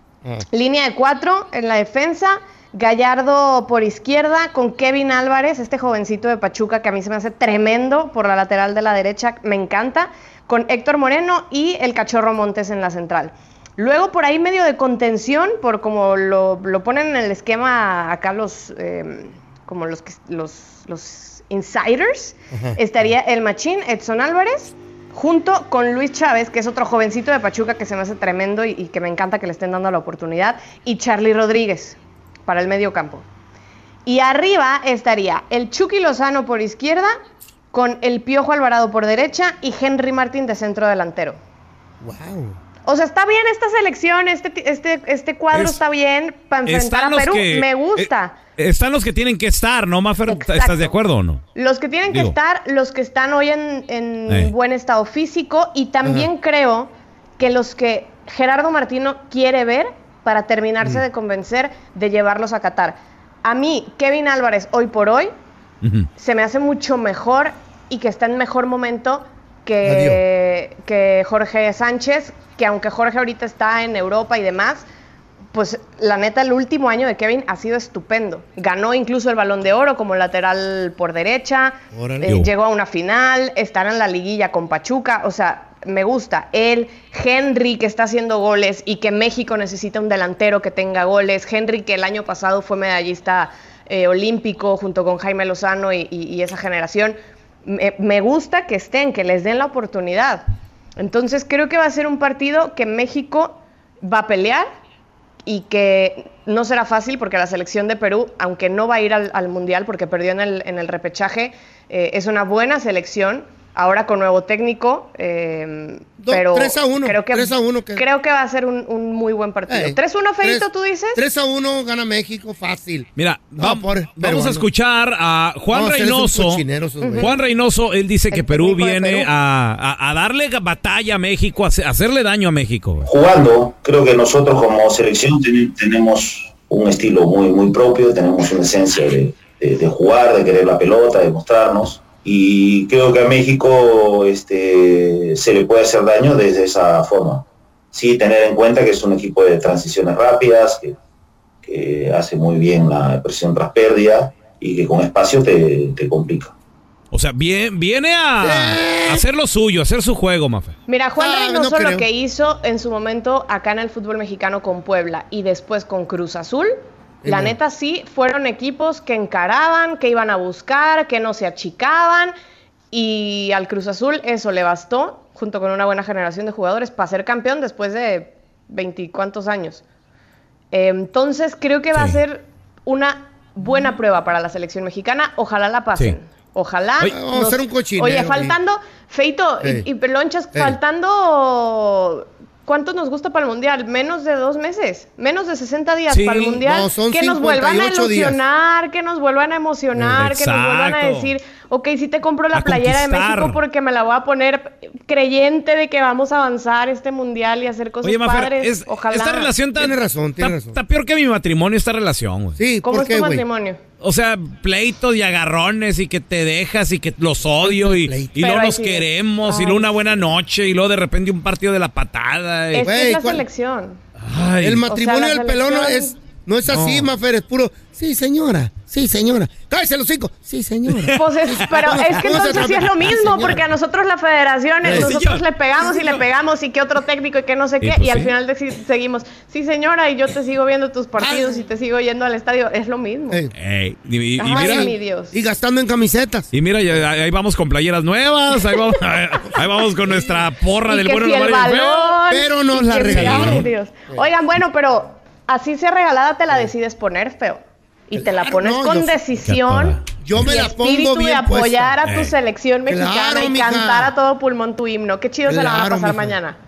Línea de cuatro en la defensa. Gallardo por izquierda con Kevin Álvarez, este jovencito de Pachuca que a mí se me hace tremendo por la lateral de la derecha, me encanta. Con Héctor Moreno y el Cachorro Montes en la central. Luego por ahí medio de contención, por como lo, lo ponen en el esquema acá los, eh, como los, los, los insiders, Ajá. estaría el Machín, Edson Álvarez, junto con Luis Chávez, que es otro jovencito de Pachuca que se me hace tremendo y, y que me encanta que le estén dando la oportunidad, y Charlie Rodríguez para el medio campo. Y arriba estaría el Chucky Lozano por izquierda, con el Piojo Alvarado por derecha y Henry Martín de centro delantero. Wow. O sea, está bien esta selección, este, este, este cuadro Es- está bien para enfrentar a Perú. que- Me gusta. eh, están los que tienen que estar, ¿no, Mafer? ¿Estás de acuerdo o no? Los que tienen que estar, los que están hoy en, en Eh. buen estado físico y también creo que los que Gerardo Martino quiere ver para terminarse de convencer de llevarlos a Qatar. A mí, Kevin Álvarez, hoy por hoy, se me hace mucho mejor y que está en mejor momento que, que Jorge Sánchez, que aunque Jorge ahorita está en Europa y demás, pues la neta el último año de Kevin ha sido estupendo. Ganó incluso el balón de oro como lateral por derecha, eh, llegó a una final, estará en la liguilla con Pachuca, o sea, me gusta. Él, Henry que está haciendo goles y que México necesita un delantero que tenga goles. Henry que el año pasado fue medallista eh, olímpico junto con Jaime Lozano y, esa generación. Me, gusta que estén, que les den la oportunidad. Entonces creo que va a ser un partido que México va a pelear y que no será fácil porque la selección de Perú, aunque no va a ir al, al Mundial porque perdió en el, en el repechaje, eh, es una buena selección, ahora con nuevo técnico, eh, Do- pero 3 a 1, creo que, 3 a 1 que- creo que va a ser un, un muy buen partido. Ey, 3-1, Feito, tres- tú dices. 3 a 1 gana México fácil. Mira, No, vam- por- vamos peruano. a escuchar a Juan a Reynoso. Juan Reynoso, él dice que Perú viene Perú. A, a- a darle batalla a México, a hace- a hacerle daño a México. jugando, creo que nosotros como selección ten- tenemos un estilo muy, muy propio, tenemos una esencia de, de- de jugar, de querer la pelota, de mostrarnos. Y creo que a México este, se le puede hacer daño desde esa forma. Sí, tener en cuenta que es un equipo de transiciones rápidas, que, que hace muy bien la presión tras pérdida y que con espacio te, te complica. O sea, bien, viene a, a hacer lo suyo, a hacer su juego, Mafe. Mira, Juan Ah, Reynoso no lo que hizo en su momento acá en el fútbol mexicano con Puebla y después con Cruz Azul, la neta sí, fueron equipos que encaraban, que iban a buscar, que no se achicaban y al Cruz Azul eso le bastó, junto con una buena generación de jugadores, para ser campeón después de veinticuantos años. Entonces creo que va a ser una buena prueba para la selección mexicana. Ojalá la pasen. Sí. Ojalá. Oye, vamos a hacer un cochinero, Oye, faltando, Feito y, y Pelonchas, faltando. ¿Cuánto nos gusta para el mundial? Menos de dos meses, menos de 60 días Sí. para el mundial. No, son que nos vuelvan a 58 días. ilusionar, que nos vuelvan a emocionar, que nos vuelvan a decir, ok, sí te compro la A playera de. México porque me la voy a poner creyente de que vamos a avanzar este mundial y hacer cosas Oye, Mafer, padres. es- Ojalá. esta relación está, Tiene razón, tiene está- razón. está peor que mi matrimonio, esta relación, güey. Sí, ¿Cómo ¿por es qué, tu matrimonio? O sea, pleitos y agarrones y que te dejas y que los odio y, y luego nos sí. queremos y luego una buena noche y luego de repente un partido de la patada. y- Es que Güey, es la ¿cuál- selección. Ay. El matrimonio O sea, la del pelón es, no es así, No. Mafer, es puro. Sí, señora. Sí, señora. Cállese los cinco. Sí, señora. Pues es- pero es que entonces sí es lo mismo, porque a nosotros la federación, nosotros señor. le pegamos y le pegamos y que otro técnico y que no sé Y qué, pues y al sí. final seguimos, sí señora, y yo te sigo viendo tus partidos y te sigo yendo al estadio, es lo mismo. Ey. Ey, y, y- y Ay, mira, mi Dios. Y gastando en camisetas. y mira, ahí vamos con playeras nuevas, ahí vamos, ahí vamos con nuestra porra Y del que bueno, si el balón, Pero nos y la regalaron. Ay, Dios. Oigan, bueno, pero así sea regalada te la decides poner, feo. Y te la pones no, con yo- decisión. Yo me y la pongo espíritu de bien apoyar puesta. a tu Ey. selección mexicana Claro, y mija. cantar a todo pulmón tu himno. Qué chido se la van a pasar mija. mañana.